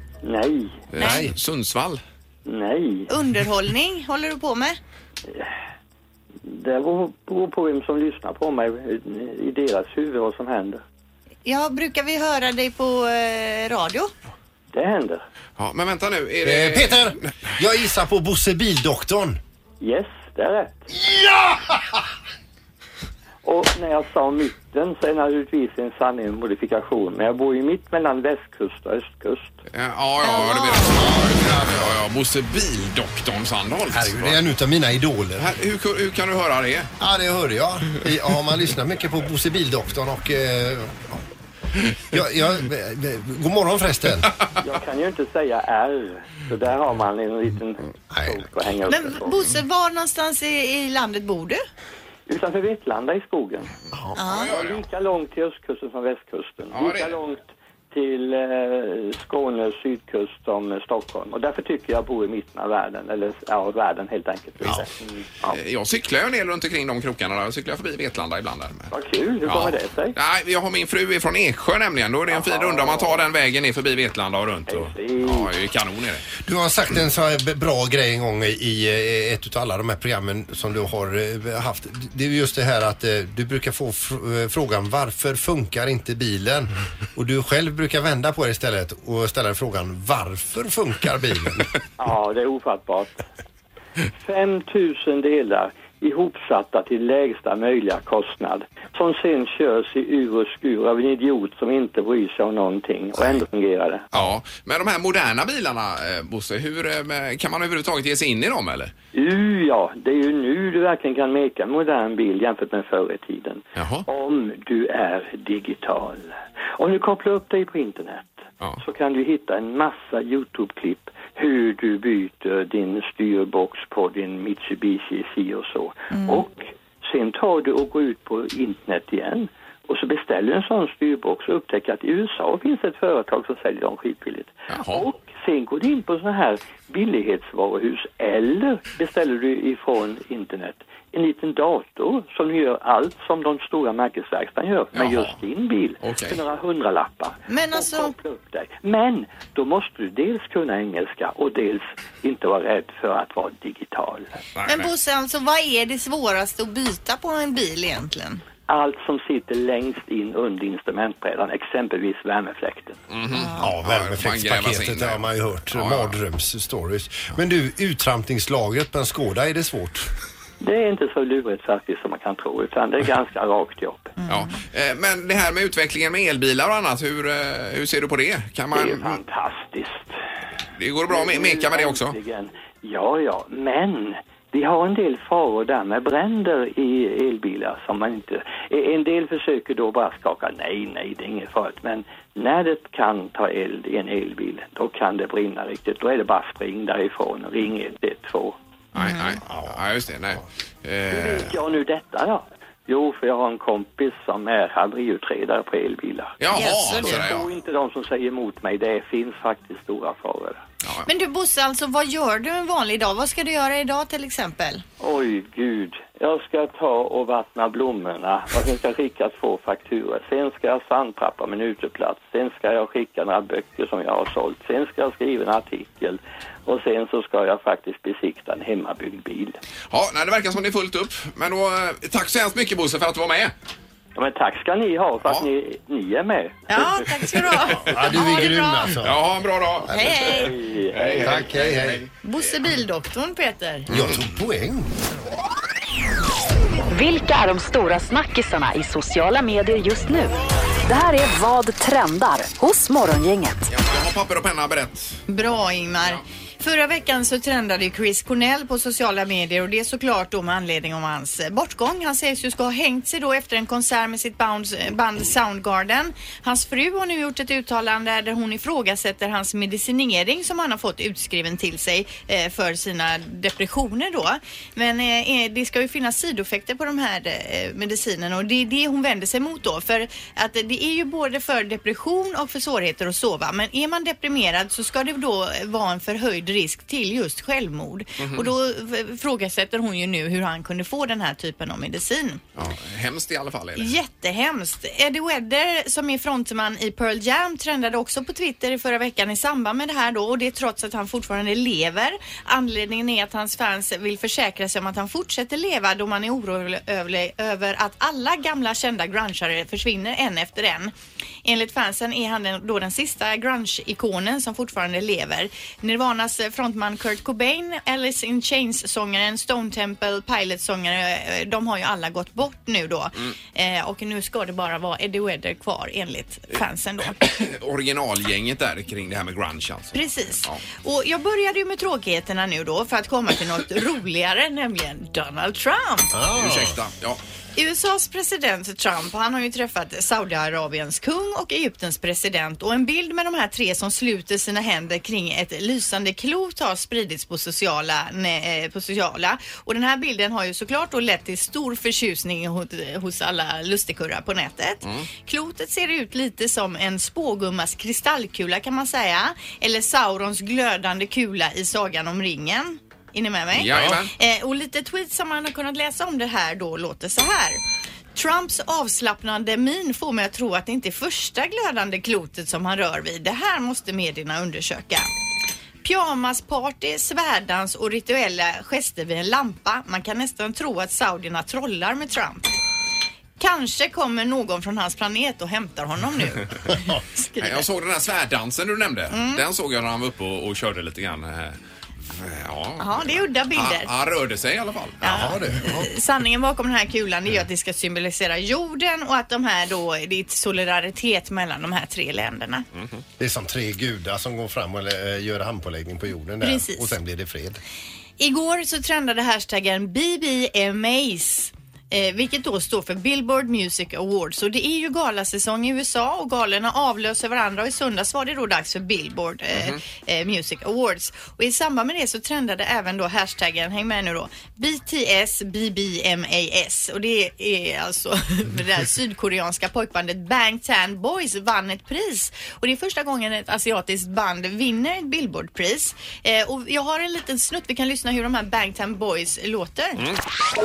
Nej. Nej. Eh, Sundsvall? Nej. Underhållning håller du på med? Det beror- beror på vem som lyssnar på mig i deras huvud vad som händer. Ja, brukar vi höra dig på eh, radio? Det händer. Ja, men vänta nu. Är Eh, Peter! Jag gissar på Bosse Bildoktorn. Yes, det är rätt. Och när jag sa mitten så är det naturligtvis en sanning med modifikation. Men jag bor ju mitt mellan västkust och östkust. Eh, Ja, ja, ja, det menar jag. Ja, ja, ja. Bosse Bildoktorn Sandholt. Herregud, det är en utav mina idoler. Här, hur, ku- hur kan du höra det? Ja, det hörde jag. I- Ja, man lyssnar mycket på Bosse Bildoktorn och... Eh, ja, ja, eh, eh, god morgon förresten. Jag kan ju inte säga R, så där har man en liten krok att hänga upp det Men på. Bosse, var någonstans i, i landet bor du? Utanför Vetlanda i skogen. Ja. Det är lika långt till östkusten som västkusten. Ja, det är lika det. långt till eh, Skånes sydkust som eh, Stockholm. Och därför tycker jag bor i mitten av världen, eller ja, världen helt enkelt. Mm. Ja. Eh, Jag cyklar ju en del runt omkring de krokarna där. Jag cyklar förbi Vetlanda ibland. Där. Vad kul, hur kommer det sig? Nej, jag har min fru är från Eksjö nämligen. Då är det en fin runda om man tar den vägen ner förbi Vetlanda och runt. Och, ja, det är kanon är det. Du har sagt en så här b- bra grej en gång i- i eh, ett av alla de här programmen som du har eh, haft. Det är just det här att eh, du brukar få fr- eh, frågan varför funkar inte bilen? Och du själv brukar vända på det istället och ställa frågan varför funkar bilen? Ja, det är ofattbart. 5 000 delar ihopsatta till lägsta möjliga kostnad som sen körs i ur och skur av en idiot som inte bryr sig om någonting och ändå fungerar det. Ja, men de här moderna bilarna, eh, Bosse, hur, eh, kan man överhuvudtaget ge sig in i dem eller? Uh, ja, det är ju nu du verkligen kan meka en modern bil jämfört med förr i tiden. Om du är digital. Om du kopplar upp dig på internet så kan du hitta en massa Youtube-klipp hur du byter din styrbox på din Mitsubishi si och så. Och sen tar du och går ut på internet igen och så beställer du en sån styrbox och upptäcker att i USA finns ett företag som säljer dem skitbilligt. Och sen går du in på såna här billighetsvaruhus eller beställer du ifrån internet en liten dator som gör allt som de stora märkesverkstaden gör med just din bil för några hundralappar. Men alltså, dig. Men då måste du dels kunna engelska och dels inte vara rädd för att vara digital. men Bosse, alltså, vad är det svåraste att byta på en bil egentligen? Allt som sitter längst in under instrumentbrädan, exempelvis värmefläkten. Ja, värmefläktspaketet det har man ju hört. Mardrömsstories. Men du, uttrampningslaget på en Skoda, är det svårt? Det är inte så lurigt faktiskt som man kan tro, utan det är ganska rakt jobb. Ja. Eh, Men det här med utvecklingen med elbilar och annat, hur, eh, hur ser du på det? Kan man... Det är Mm. fantastiskt. Det går bra att meka med det också? Äntligen. Ja, ja, men vi har en del faror där med bränder i elbilar som man inte... E-, En del försöker då bara skaka, nej, nej, det är inget farligt. Men när det kan ta eld i en elbil, då kan det brinna riktigt. Då är det bara spring därifrån och ring 112. Nej, nej. Ja, just det. Nej. Hur Eh, vet jag nu detta då? Jo, för jag har en kompis som är haveriutredare på elbilar. Jaha, så sådär, ja. tror inte de som säger emot mig. Det finns faktiskt stora faror. Men du Bosse, alltså, vad gör du en vanlig dag? Vad ska du göra idag till exempel? Oj, gud. Jag ska ta och vattna blommorna och sen ska jag skicka två fakturor. Sen ska jag sandtrappa min uteplats. Sen ska jag skicka några böcker som jag har sålt. Sen ska jag skriva en artikel och sen så ska jag faktiskt besikta en hemmabyggd bil. Ja, nej, det verkar som det är fullt upp. Men då, eh, tack så hemskt mycket Bosse för att du var med. Ja, men tack ska ni ha för att ni, ni är med. Ja, tack ska du ha. Ja, du är grym, alltså. Ja, ha en bra dag. Hej, hej. hej. Tack, hej, hej. Bosse Bildoktorn, Peter. Jag tog poäng. Vilka är de stora snackisarna i sociala medier just nu? Det här är Vad trendar hos Morgongänget. Jag har papper och penna berett. Bra Ingmar. Förra veckan så trendade ju Chris Cornell på sociala medier och det är såklart då med anledning av hans eh, bortgång. Han sägs ju ska ha hängt sig då efter en konsert med sitt bounds- eh, band Soundgarden. Hans fru har nu gjort ett uttalande där hon ifrågasätter hans medicinering som han har fått utskriven till sig eh, för sina depressioner då. Men eh, eh, det ska ju finnas sidoeffekter på de här eh, medicinerna och det är det hon vänder sig mot då. För att eh, det är ju både för depression och för svårigheter att sova. Men är man deprimerad så ska det då vara en förhöjd risk till just självmord. Mhm. Och då eh, frågasätter hon ju nu hur han kunde få den här typen av medicin. Ja, hemskt i alla fall är det. Jättehemskt. Eddie Wedder som är frontman i Pearl Jam trendade också på Twitter i förra veckan i samband med det här då och det trots att han fortfarande lever. Anledningen är att hans fans vill försäkra sig om att han fortsätter leva då man är orolig över- över att alla gamla kända grungeare försvinner en efter en. Enligt fansen är han den- då den sista grunge-ikonen som fortfarande lever. Nirvanas eh, frontman Kurt Cobain, Alice in Chains-sångaren, Stone Temple Pilots-sångare, eh, de har ju alla gått bort nu då. Eh, och nu ska det bara vara Eddie Vedder kvar enligt fansen då. Originalgänget där kring det här med grunge alltså. Precis. Ja. Och jag började ju med tråkigheterna nu då för att komma till något roligare, nämligen Donald Trump. Ursäkta. Ja. USAs president Trump, han har ju träffat Saudiarabiens kung och Egyptens president och en bild med de här tre som sluter sina händer kring ett lysande klot har spridits på sociala, ne- eh, på sociala. och den här bilden har ju såklart då lett till stor förtjusning hos, hos alla lustigkurrar på nätet. Klotet ser ut lite som en spågummas kristallkula kan man säga eller Saurons glödande kula i Sagan om ringen. Är ni med mig? Jajamän. Eh, och lite tweets som man har kunnat läsa om det här då låter så här. Trumps avslappnande min får mig att tro att det inte är första glödande klotet som han rör vid. Det här måste medierna undersöka. Pyjamasparty, svärdans och rituella gester vid en lampa. Man kan nästan tro att saudierna trollar med Trump. Kanske kommer någon från hans planet och hämtar honom nu. Nej, Jag såg den här svärdansen du nämnde. Mm. Den såg jag när han var uppe och, och körde lite grann. eh, Ja. Ja, det är udda bilder. Han, han rörde sig i alla fall. Jaha, det. Sanningen bakom den här kulan är ju att det ska symbolisera jorden och att de här då, det är ett solidaritet mellan de här tre länderna. Det är som tre gudar som går fram och eh, gör handpåläggning på jorden där. Precis. Och sen blir det fred. Igår så trendade hashtaggen BBMAs. eh, vilket då står för Billboard Music Awards. Och det är ju galasäsong i USA och galorna avlöser varandra och i söndags var det då dags för Billboard eh, eh, Music Awards. Och i samband med det så trendade även då hashtaggen, häng med nu då, BTS BBMAS. Och det är alltså det där sydkoreanska pojkbandet Bangtan Boys vann ett pris. Och det är första gången ett asiatiskt band vinner ett Billboardpris. Eh, och jag har en liten snutt, vi kan lyssna hur de här Bangtan Boys låter. Mm.